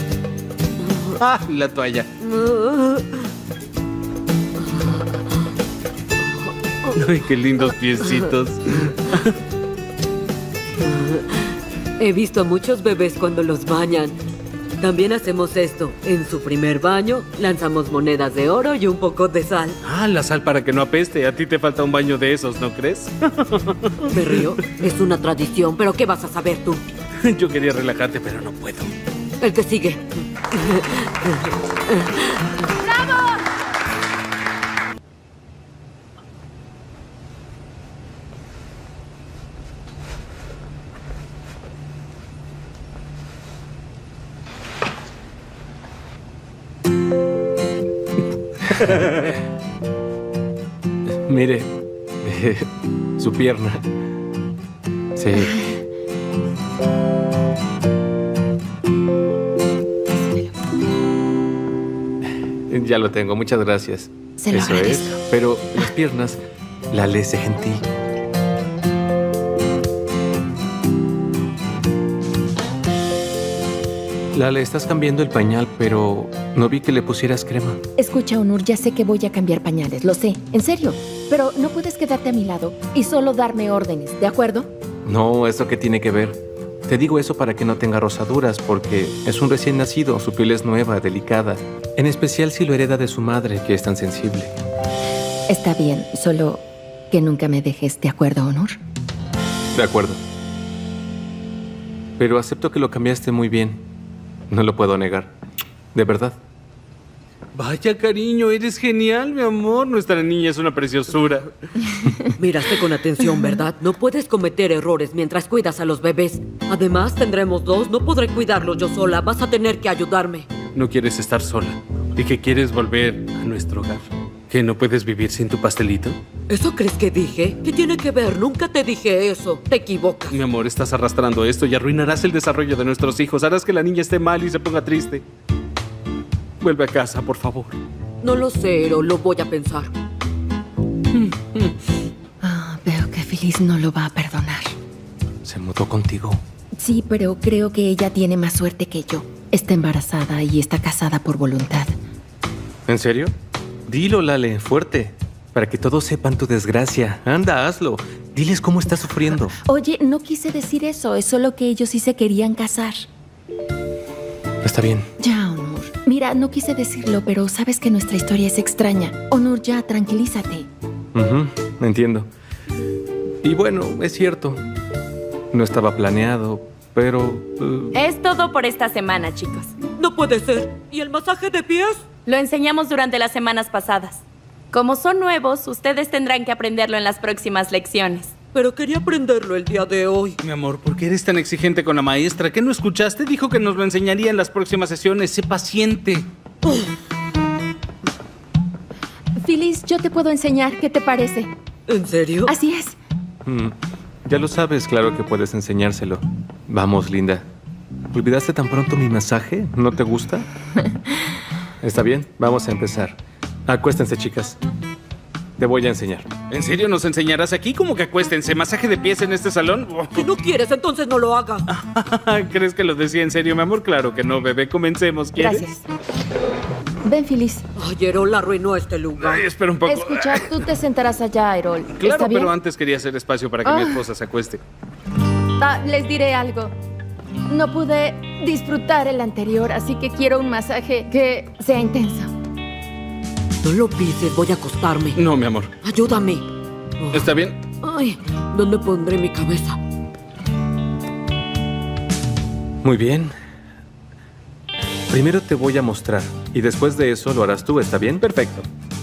Ah, la toalla. Ay, qué lindos piecitos. He visto a muchos bebés cuando los bañan. También hacemos esto. En su primer baño, lanzamos monedas de oro y un poco de sal. Ah, la sal para que no apeste. A ti te falta un baño de esos, ¿no crees? Me río. Es una tradición, pero ¿qué vas a saber tú? Yo quería relajarte, pero no puedo. El que sigue. Mire, eh, su pierna. Sí. Ya lo tengo, muchas gracias. Se lo Eso es. Pero las piernas, la le Lale, estás cambiando el pañal, pero no vi que le pusieras crema. Escucha, Onur, ya sé que voy a cambiar pañales, lo sé, en serio. Pero no puedes quedarte a mi lado y solo darme órdenes, ¿de acuerdo? No, ¿eso qué tiene que ver? Te digo eso para que no tenga rosaduras, porque es un recién nacido, su piel es nueva, delicada. En especial si lo hereda de su madre, que es tan sensible. Está bien, solo que nunca me dejes, ¿de acuerdo, Onur? De acuerdo. Pero acepto que lo cambiaste muy bien. No lo puedo negar. De verdad. Vaya cariño, eres genial, mi amor. Nuestra niña es una preciosura. Miraste con atención, ¿verdad? No puedes cometer errores mientras cuidas a los bebés. Además, tendremos dos. No podré cuidarlos yo sola. Vas a tener que ayudarme. No quieres estar sola y que quieres volver a nuestro hogar. ¿Que no puedes vivir sin tu pastelito? ¿Eso crees que dije? ¿Qué tiene que ver? Nunca te dije eso. Te equivocas. Mi amor, estás arrastrando esto y arruinarás el desarrollo de nuestros hijos. Harás que la niña esté mal y se ponga triste. Vuelve a casa, por favor. No lo sé, pero lo voy a pensar. Ah, veo que Feliz no lo va a perdonar. Se mudó contigo. Sí, pero creo que ella tiene más suerte que yo. Está embarazada y está casada por voluntad. ¿En serio? Dilo, Lale, fuerte. Para que todos sepan tu desgracia. Anda, hazlo. Diles cómo estás sufriendo. Oye, no quise decir eso, es solo que ellos sí se querían casar. Está bien. Ya, Onur. Mira, no quise decirlo, pero sabes que nuestra historia es extraña. Onur, ya, tranquilízate. Ujú, entiendo. Y bueno, es cierto. No estaba planeado, pero... eh, Es todo por esta semana, chicos. No puede ser. ¿Y el masaje de pies? Lo enseñamos durante las semanas pasadas. Como son nuevos, ustedes tendrán que aprenderlo en las próximas lecciones. Pero quería aprenderlo el día de hoy. Mi amor, ¿por qué eres tan exigente con la maestra? ¿Qué no escuchaste? Dijo que nos lo enseñaría en las próximas sesiones. Sé paciente. Feliz, yo te puedo enseñar, ¿qué te parece? ¿En serio? Así es. mm, ya lo sabes, claro que puedes enseñárselo. Vamos, linda. ¿Olvidaste tan pronto mi masaje? ¿No te gusta? Está bien, vamos a empezar. Acuéstense, chicas. Te voy a enseñar. ¿En serio nos enseñarás aquí? ¿Cómo que acuéstense? ¿Masaje de pies en este salón? Si no quieres, entonces no lo haga. ¿Crees que lo decía en serio, mi amor? Claro que no, bebé. Comencemos, ¿quieres? Gracias. Ven, Feliz. Ay, Erol arruinó este lugar. Ay, espera un poco. Escucha, tú te sentarás allá, Erol. Claro, ¿Está bien? pero antes quería hacer espacio para que mi Ah. esposa se acueste. Ah, les diré algo. No pude disfrutar el anterior, así que quiero un masaje que sea intenso. No lo pises, voy a acostarme. No, mi amor. Ayúdame. Oh, ¿Está bien? Ay, ¿dónde pondré mi cabeza? Muy bien. Primero te voy a mostrar y después de eso lo harás tú, ¿está bien? Perfecto.